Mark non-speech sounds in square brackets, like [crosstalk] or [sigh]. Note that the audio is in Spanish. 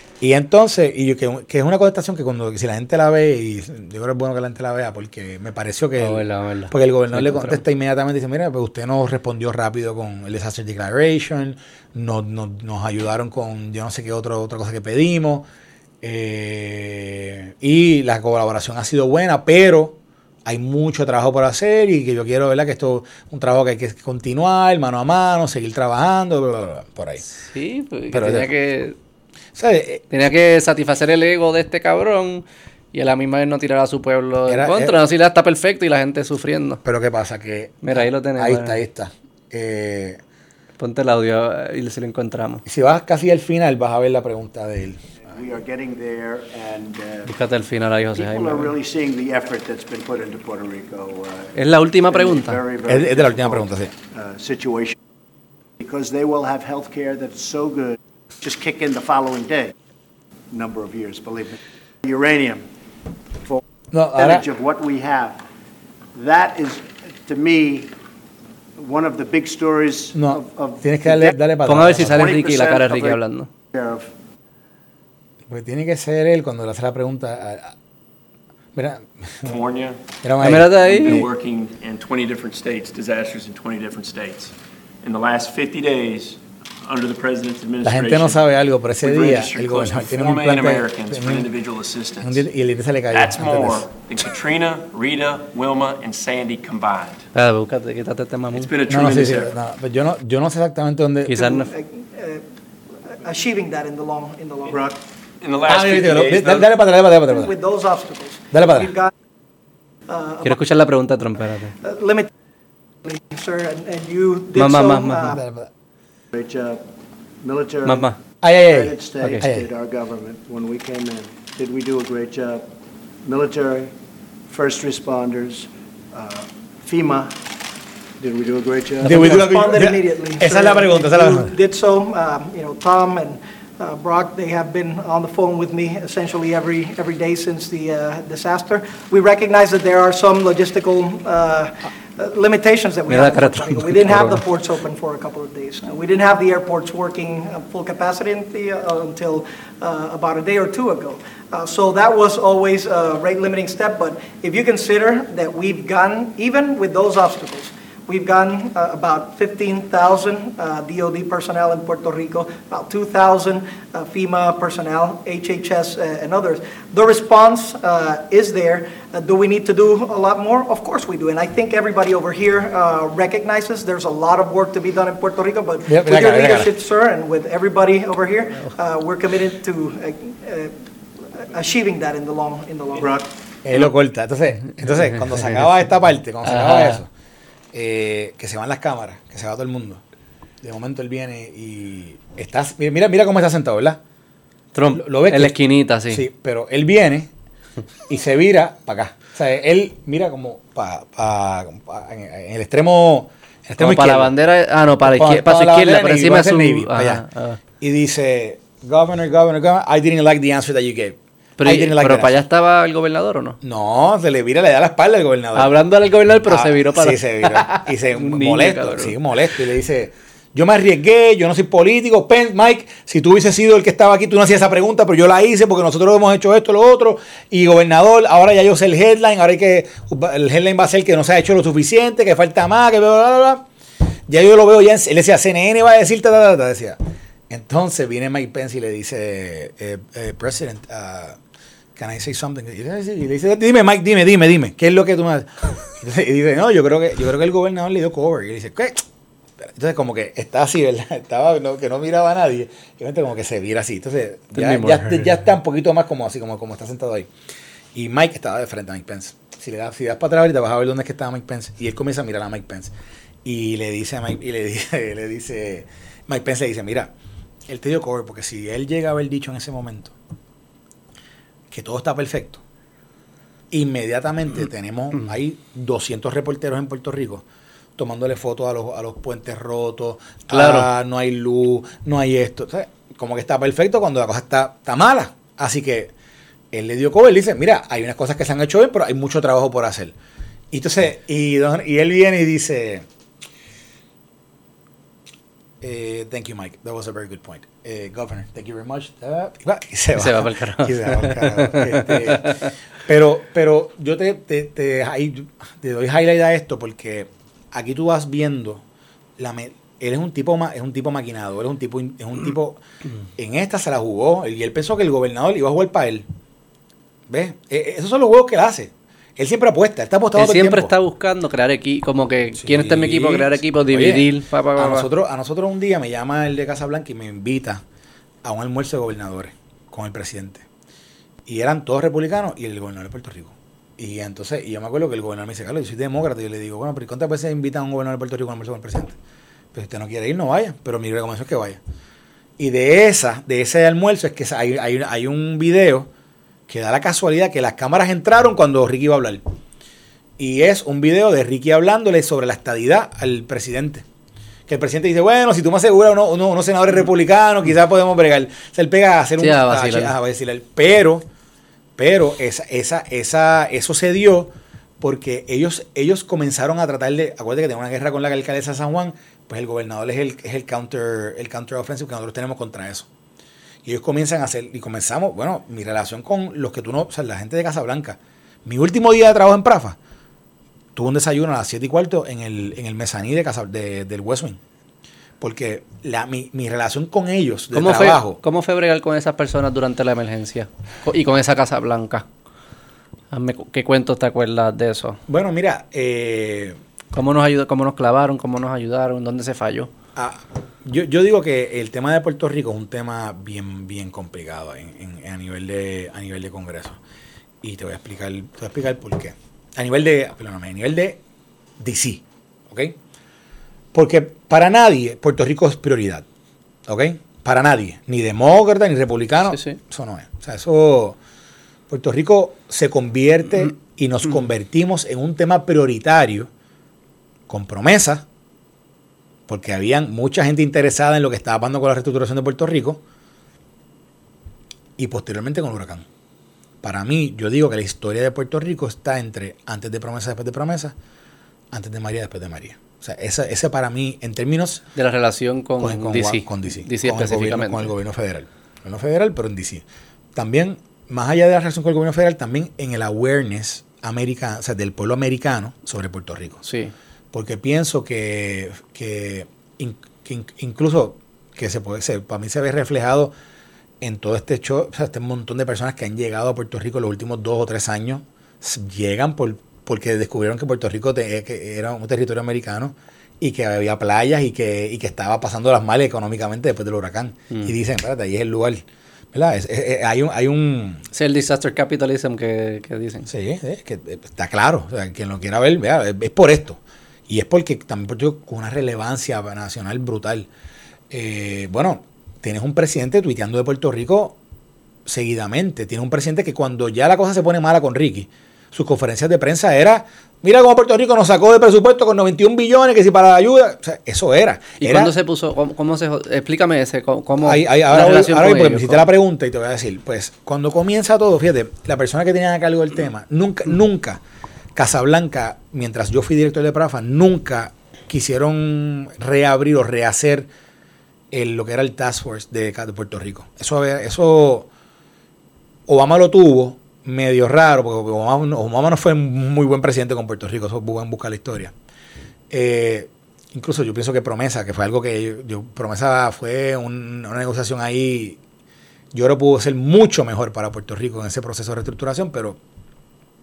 Y entonces, y yo, que, que es una contestación que cuando si la gente la ve, y yo creo que es bueno que la gente la vea, porque me pareció que. Vamos a verla. porque el gobernador le contesta inmediatamente y dice: Mira, pues usted nos respondió rápido con el Disaster Declaration, nos, nos, nos ayudaron con yo no sé qué otro, otra cosa que pedimos, eh, y la colaboración ha sido buena, pero hay mucho trabajo por hacer y que yo quiero, ¿verdad? Que esto es un trabajo que hay que continuar, mano a mano, seguir trabajando, bla, bla, bla, por ahí. Sí, pues, Pero tenía que sea, eh, tenía que satisfacer el ego de este cabrón y a la misma vez no tirar a su pueblo en contra. era- no si la está perfecto y la gente sufriendo. pero ¿qué pasa? Que Mira, ahí lo tenemos. Ahí está, ahí está. Eh, Ponte el audio eh, y si lo encontramos. si vas casi al final, vas a ver la pregunta de él. We are getting there, and uh, Búscate el final ahí, José people Jaime. are really seeing the effort that's been put into Puerto Rico. uh, Es la última in a pregunta. very, Es, very es de la última pregunta, sí. uh, situation, because they will have health care that's so good, just kick in the following day, number of years, believe me. Uranium, for No, ahora, percentage of what we have, that is, to me, one of the big stories no, of- of tienes que darle, decade darle para Pon a ver atrás. si sale Ricky y la cara de 20% Ricky of hablando. of Porque tiene que ser él cuando le hace la pregunta. a- a- Mira, California. mira, Ah, We've been ahí. working in 20 different states, disasters in 20 different states. In the last 50 days, under the president's La gente no sabe algo, pero ese día registered el close to gobernador tiene 4 un million implante Americans for tiene un- individual un assistance. di- y el se le cayó. That's more than Katrina, Rita, Wilma, and Sandy combined. Espérate, búscate, quítate este mamón. It's been a No, no, sí, tremendous sí, effort. no, pero yo, no, yo no sé exactamente dónde. Quizás no. uh, achieving that in the long, in the long Brock, In the Ah, last mira, 50 mira, days, dale, dale para atrás, dale para atrás. With those obstacles. Dale para We've atrás. got Quiero escuchar la pregunta de Trump, espérate. uh, limit, sir, and, and you did Más, más, so. más, más, uh, Dale para atrás. great job. Military. Más, más. Ay, ay, ay. United States Okay. Ay, ay. did our government when we came in. Did we do a great job? Military, first responders, uh, FEMA, did we do a great job? Did we do a- responded Ya- immediately. esa es sir, la pregunta, esa es la pregunta. Did so, um, you know, Tom and uh, Brock, they have been on the phone with me essentially every, every day since the uh, disaster. We recognize that there are some logistical uh, uh, limitations that we have. in cara Puerto Rico. Trump, We didn't have the ports open for a couple of days. Uh, We didn't have the airports working at full capacity until, uh, until uh, about a day or two ago. Uh, So that was always a rate limiting step, but if you consider that we've gone, even with those obstacles, we've gotten uh, about 15,000 uh, DOD personnel in Puerto Rico, about 2,000 uh, FEMA personnel, HHS, uh, and others. The response uh, is there. Uh, Do we need to do a lot more? Of course we do, and I think everybody over here uh, recognizes there's a lot of work to be done in Puerto Rico, but Mira- with your acá, mira acá. leadership, sir, and with everybody over here, uh, we're committed to uh, uh, achieving that in the long, in the long run. Él lo corta. Entonces, entonces cuando se acaba esta parte, cuando se acaba Ajá. eso, eh, que se van las cámaras, que se va todo el mundo. De momento él viene y estás. Mira, mira cómo está sentado, ¿verdad? Trump, Lo- lo ves en que- la esquinita, sí. Sí, pero él viene y se vira para acá. O sea, él mira como pa, pa- en, en el extremo, en el extremo Como para la bandera, ah, no, para, la Pa- izquier- para su izquierda, por encima de su... Navy, ajá, ajá. Y dice, Governor, Governor, Governor, I didn't like the answer that you gave. Pero, para allá answer." estaba el gobernador, ¿o no? No, se le vira, le da la espalda al gobernador. Hablando al gobernador, pero Ah, se viró para... Sí, se viró. Y se [laughs] molesto, sí, molesto. Y le dice, yo me arriesgué, yo no soy político. Pen, Mike, si tú hubieses sido el que estaba aquí, tú no hacías esa pregunta, pero yo la hice porque nosotros hemos hecho esto, lo otro. Y gobernador, ahora ya yo sé el headline, ahora hay que, el headline va a ser que no se ha hecho lo suficiente, que falta más, que bla, bla, bla. Ya yo lo veo ya, él decía, CNN va a decir, ta, ta, ta, ta", decía. Entonces viene Mike Pence y le dice, eh, eh, President, uh, can I say something? Y le dice- dime Mike, dime, dime, dime, ¿qué es lo que tú me [laughs] Y dice, no, yo creo que, yo creo que el gobernador le dio cover. Y le dice, ¿qué? Entonces como que está así, ¿verdad? [laughs] Estaba no, que no miraba a nadie. Y obviamente como que se vira así. Entonces ya, ya, ya está un poquito más como así, como, como está sentado ahí. Y Mike estaba de frente a Mike Pence. Si le das, si das para atrás ahorita vas a ver dónde es que estaba Mike Pence. Y él comienza a mirar a Mike Pence. Y le dice a Mike, y le [laughs] dice, le dice, Mike Pence le dice, mira, él te dio cover porque si él llega a haber dicho en ese momento que todo está perfecto, inmediatamente tenemos, hay 200 reporteros en Puerto Rico tomándole fotos a los, a los puentes rotos, Claro. ah, no hay luz, no hay esto. O sea, como que está perfecto cuando la cosa está, está mala. Así que él le dio cover, le dice, mira, hay unas cosas que se han hecho bien, pero hay mucho trabajo por hacer. Y entonces, y, don- y él viene y dice, eh, thank you, Mike. That was a very good point. Eh, Governor, thank you very much. Ah, y se Y va. se va va pa'l carajo. Este, pero, pero yo te, te, te, doy highlight a esto porque aquí tú vas viendo la me- él es un tipo ma- es un tipo maquinado, él es un tipo es un tipo en esta se la jugó y él pensó que el gobernador iba a jugar para él. ¿Ves? Eh, eh, esos son los juegos que él hace. Él siempre apuesta, él está apostando Él todo el siempre está buscando crear equipo, como que Sí. quién está en mi equipo, crear equipo, Oye, dividir. pa, pa, pa, a, nosotros, a nosotros un día me llama el de Casablanca y me invita a un almuerzo de gobernadores con el presidente. Y eran todos republicanos y el gobernador de Puerto Rico. Y entonces, y yo me acuerdo que el gobernador me dice, Carlos, yo soy demócrata. Y yo le digo, bueno, pero ¿y ¿cuántas veces invitan a un gobernador de Puerto Rico a un almuerzo con el presidente? Pues si usted no quiere ir, no vaya. Pero mi recomendación es que vaya. Y de esa, de ese almuerzo, es que hay, hay, hay un video que da la casualidad que las cámaras entraron cuando Ricky iba a hablar. Y es un video de Ricky hablándole sobre la estadidad al presidente. Que el presidente dice, bueno, si tú me aseguras uno- uno- unos senadores republicanos, quizás podemos bregar. O sea, él pega a hacer Sí, un... a- vacilar. a vacilar. Pero, pero esa, esa, esa, eso se dio porque ellos, ellos comenzaron a tratar de... Acuérdate que tenía una guerra con la alcaldesa de San Juan, pues el gobernador es el, es el counter el counter offensive que nosotros tenemos contra eso. Y ellos comienzan a hacer, y comenzamos, bueno, mi relación con los que tú no, o sea, la gente de Casablanca. Mi último día de trabajo en Prafa, tuve un desayuno a las 7 y cuarto en el, en el mezaní de Casa, de- del West Wing. Porque la, mi, mi relación con ellos de ¿Cómo fue, trabajo, ¿Cómo fue bregar con esas personas durante la emergencia? Y con esa Casa Blanca. Hazme ¿Qué cuentos te acuerdas de eso? bueno, mira, eh, ¿Cómo nos ayudó, cómo nos clavaron, cómo nos ayudaron, dónde se falló? Ah, yo, yo digo que el tema de Puerto Rico es un tema bien, bien complicado en- en- a, nivel de, a nivel de Congreso. Y te voy a explicar, te voy a explicar por qué. A nivel de, perdóname, a nivel de DC, ¿ok? Porque para nadie Puerto Rico es prioridad, ¿ok? Para nadie, ni demócrata ni republicano, Sí, sí. eso no es. O sea, eso, Puerto Rico se convierte y nos convertimos en un tema prioritario con promesas, porque habían mucha gente interesada en lo que estaba pasando con la reestructuración de Puerto Rico y posteriormente con el huracán. Para mí, yo digo que la historia de Puerto Rico está entre antes de promesa, después de promesa, antes de María, después de María. O sea, ese, ese para mí, en términos De la relación con, con, con- DC. con DC, DC con el, gobierno, específicamente. con el gobierno federal. El gobierno federal, pero en DC. También, más allá de la relación con el gobierno federal, también en el awareness americano, o sea, del pueblo americano sobre Puerto Rico Sí. Porque pienso que, que, in- que in- incluso que se puede ser, para mí se ve reflejado en todo este show, o sea, este montón de personas que han llegado a Puerto Rico los últimos dos o tres años, llegan por, porque descubrieron que Puerto Rico te- que era un territorio americano y que había playas y que, y que estaba pasando las mal económicamente después del huracán. Y dicen, espérate, ahí es el lugar. ¿Verdad? Es- es- es- hay un, hay un, Es el disaster capitalism que, que dicen. Sí, es que eh, está claro. O sea, quien lo quiera ver, vea, es por esto. Y es porque también con una relevancia nacional brutal. Eh, bueno, tienes un presidente tuiteando de Puerto Rico seguidamente. Tienes un presidente que cuando ya la cosa se pone mala con Ricky, sus conferencias de prensa era, mira cómo Puerto Rico nos sacó de presupuesto con 91 billones, que si para la ayuda, o sea, eso era. ¿Y Era- cuándo se puso? ¿Cómo, cómo se, explícame ese? ¿Cómo, Ahí- ahí- ahora ahora voy con porque me ellos? hiciste la pregunta y te voy a decir, pues cuando comienza todo, fíjate, la persona que tenía a cargo del tema, nunca, nunca, Casablanca, mientras yo fui director de Prafa, nunca quisieron reabrir o rehacer lo que era el Task Force de, Puerto Rico. Eso, eso Obama lo tuvo medio raro, porque Obama, no- fue muy buen presidente con Puerto Rico, eso pueden buscar la historia. Eh, incluso yo pienso que Promesa, que fue algo que yo, Promesa fue un- una negociación ahí, yo creo que pudo ser mucho mejor para Puerto Rico en ese proceso de reestructuración, pero